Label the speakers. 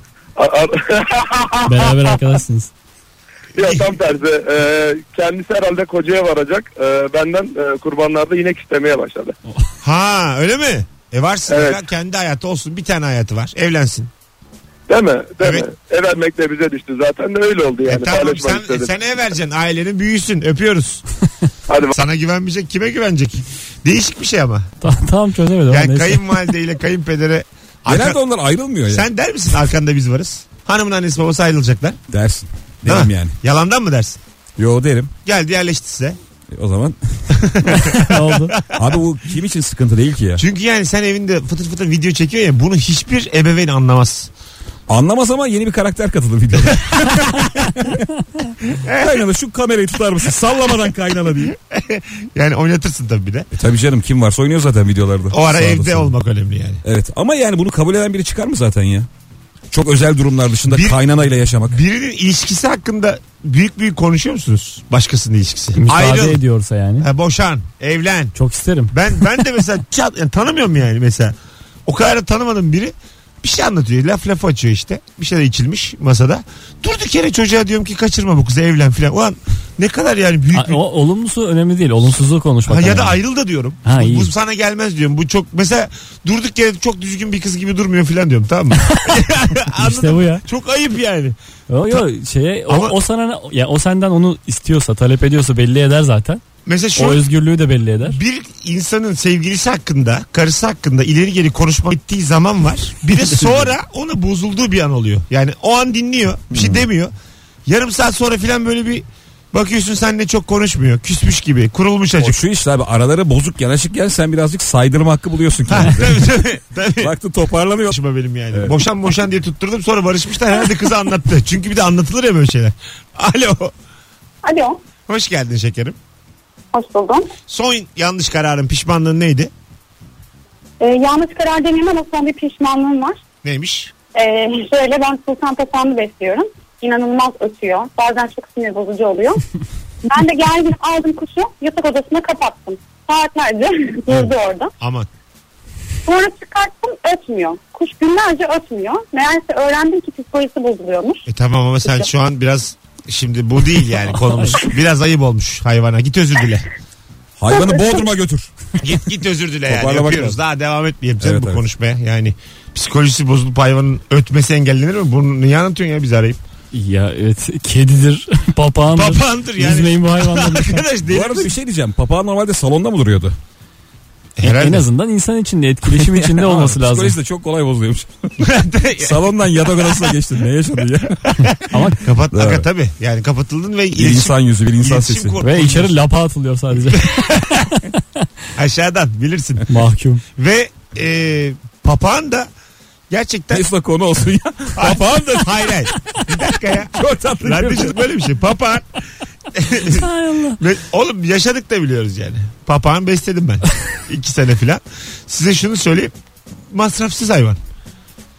Speaker 1: A- a-
Speaker 2: Beraber arkadaşsınız.
Speaker 1: ya tam tersi. E, kendisi herhalde kocaya varacak. E, benden e, kurbanlarda inek istemeye başladı.
Speaker 3: Ha öyle mi? E varsın
Speaker 1: Evet.
Speaker 3: ya, kendi hayatı olsun bir tane hayatı var evlensin.
Speaker 1: Değil mi? Değil
Speaker 3: Evet.
Speaker 1: mi? Ev vermek de bize düştü zaten de öyle oldu yani.
Speaker 3: e tamam
Speaker 1: Paylaşmak
Speaker 3: sen,
Speaker 1: istedim.
Speaker 3: sen ev vereceksin ailenin büyüsün öpüyoruz.
Speaker 1: Hadi
Speaker 3: Sana güvenmeyecek kime güvenecek? Değişik bir şey ama.
Speaker 2: Tam, tam çözemedim. ama
Speaker 3: Yani
Speaker 2: neyse.
Speaker 3: kayınvalideyle kayınpedere.
Speaker 4: Genelde onlar ayrılmıyor ya.
Speaker 3: Sen der misin arkanda biz varız? Hanımın annesi babası ayrılacaklar.
Speaker 4: Dersin.
Speaker 3: Değil
Speaker 4: Derim
Speaker 3: mi?
Speaker 4: yani.
Speaker 3: Yalandan mı dersin?
Speaker 4: Yo derim.
Speaker 3: Geldi yerleşti size.
Speaker 4: E, O zaman.
Speaker 2: Ne oldu?
Speaker 4: Abi bu kim için sıkıntı değil ki ya.
Speaker 3: Çünkü yani sen evinde fıtır fıtır video çekiyor ya bunu hiçbir ebeveyn anlamaz.
Speaker 4: Anlamaz ama yeni bir karakter katılır videoda. kaynana şu kamerayı tutar mısın? Sallamadan kaynana diye.
Speaker 3: Yani oynatırsın tabii bir de.
Speaker 4: E tabii canım kim varsa oynuyor zaten videolarda.
Speaker 3: O ara
Speaker 4: Sağda
Speaker 3: evde
Speaker 4: solda.
Speaker 3: olmak önemli yani.
Speaker 4: Evet ama yani bunu kabul eden biri çıkar mı zaten ya? Çok özel durumlar dışında
Speaker 3: Bir-
Speaker 4: kaynanayla yaşamak.
Speaker 3: Birinin ilişkisi hakkında büyük büyük konuşuyor musunuz? Başkasının ilişkisi.
Speaker 2: E, Müsaade
Speaker 3: Ayrıl.
Speaker 2: ediyorsa yani.
Speaker 3: Ha, boşan. Evlen.
Speaker 2: Çok isterim.
Speaker 3: Ben ben de mesela çat, yani tanımıyorum yani mesela. O kadar da tanımadığım biri bir şey anlatıyor. Laf laf açıyor işte. Bir şeyler içilmiş masada. Durduk yere çocuğa diyorum ki kaçırma bu kızı evlen filan. Ulan ne kadar yani büyük
Speaker 2: A-
Speaker 3: bir...
Speaker 2: o, olumlusu önemli değil. Olumsuzluğu konuşmak.
Speaker 3: Ha, ya
Speaker 2: önemli.
Speaker 3: da ayrıl da diyorum.
Speaker 2: Ha,
Speaker 3: bu,
Speaker 2: iyi.
Speaker 3: bu sana gelmez diyorum. Bu çok mesela durduk yere çok düzgün bir kız gibi durmuyor filan diyorum tamam mı?
Speaker 2: İşte
Speaker 3: Anladın
Speaker 2: bu
Speaker 3: mı?
Speaker 2: ya.
Speaker 3: Çok ayıp yani.
Speaker 2: Yo, yo, şeye, o,
Speaker 3: Ama-
Speaker 2: o sana ne- ya o senden onu istiyorsa, talep ediyorsa belli eder zaten.
Speaker 3: Mesela şu
Speaker 2: O özgürlüğü de belli eder.
Speaker 3: bir insanın sevgilisi hakkında, karısı hakkında ileri geri konuşma ettiği zaman var. Bir de sonra ona bozulduğu bir an oluyor. Yani o an dinliyor, bir
Speaker 2: Hmm.
Speaker 3: şey demiyor. Yarım saat sonra filan böyle bir bakıyorsun seninle çok konuşmuyor. Küsmüş gibi, kurulmuş
Speaker 4: O
Speaker 3: açık.
Speaker 4: şu işte abi aralara bozuk yanaşık gelsen birazcık saydırma hakkı buluyorsun
Speaker 3: Ha,
Speaker 4: kendine.
Speaker 3: tabii tabii. tabii.
Speaker 4: Baktın toparlanıyor.
Speaker 3: Konuşma benim yani.
Speaker 4: Evet.
Speaker 3: Boşan boşan diye tutturdum sonra barışmışlar herhalde kızı anlattı. Çünkü bir de anlatılır ya böyle şeyler. Alo.
Speaker 5: Alo,
Speaker 3: Hoş geldin şekerim.
Speaker 5: hoş buldum.
Speaker 3: Son yanlış kararın pişmanlığın neydi?
Speaker 5: Ee, yanlış karar demeyeyim ama son bir pişmanlığım var.
Speaker 3: Neymiş?
Speaker 5: Ee, şöyle ben sultan tapanlı besliyorum. İnanılmaz ötüyor. Bazen çok sinir bozucu oluyor. ben de geldim aldım kuşu yatak odasına kapattım. Saatlerce durdu orada.
Speaker 3: Aman.
Speaker 5: Sonra çıkarttım ötmüyor. Kuş günlerce ötmüyor. Meğerse öğrendim ki psikolojisi bozuluyormuş.
Speaker 3: E tamam ama sen şu an biraz şimdi bu değil yani konumuz. Biraz ayıp olmuş hayvana. Git özür dile.
Speaker 4: Hayvanı Bodrum'a götür.
Speaker 3: Git git özür dile yani.
Speaker 4: Toparlamak
Speaker 3: Yapıyoruz.
Speaker 4: lazım.
Speaker 3: Daha devam etmeyelim canım
Speaker 4: Evet,
Speaker 3: bu
Speaker 4: evet.
Speaker 3: konuşmaya. Yani psikolojisi bozulup hayvanın ötmesi engellenir mi? Bunu niye anlatıyorsun ya biz arayıp?
Speaker 2: Ya evet kedidir, papağandır.
Speaker 3: Papağandır yani.
Speaker 2: Üzmeyin bu hayvanları.
Speaker 3: Arkadaş
Speaker 4: Bu
Speaker 3: deli
Speaker 4: arada
Speaker 3: misin?
Speaker 4: bir şey diyeceğim. Papağan normalde salonda mı duruyordu?
Speaker 3: Herhalde.
Speaker 2: en azından insan içinde, etkileşim içinde olması
Speaker 4: Psikolojisi
Speaker 2: lazım.
Speaker 4: de çok kolay bozuluyormuş. Salondan yatak odasına geçtin. Ne yaşadın ya?
Speaker 3: Kapat,
Speaker 4: Evet.
Speaker 3: aga tabii. Yani kapatıldın ve
Speaker 4: Bir
Speaker 3: iletişim,
Speaker 4: insan yüzü, bir insan
Speaker 3: iletişim
Speaker 4: sesi.
Speaker 3: kur-
Speaker 2: Ve içeri lapa atılıyor sadece.
Speaker 3: aşağıdan bilirsin.
Speaker 2: Mahkum.
Speaker 3: ve e, papağan da gerçekten...
Speaker 4: Neyse konu olsun ya.
Speaker 3: papağan da... hayır hayır. Bir dakika ya.
Speaker 4: Çok tatlı.
Speaker 3: Radyoculuk böyle bir şey. Papağan. Ve oğlum yaşadık da biliyoruz yani. Papağan besledim ben. İki sene filan. Size şunu söyleyeyim. Masrafsız hayvan.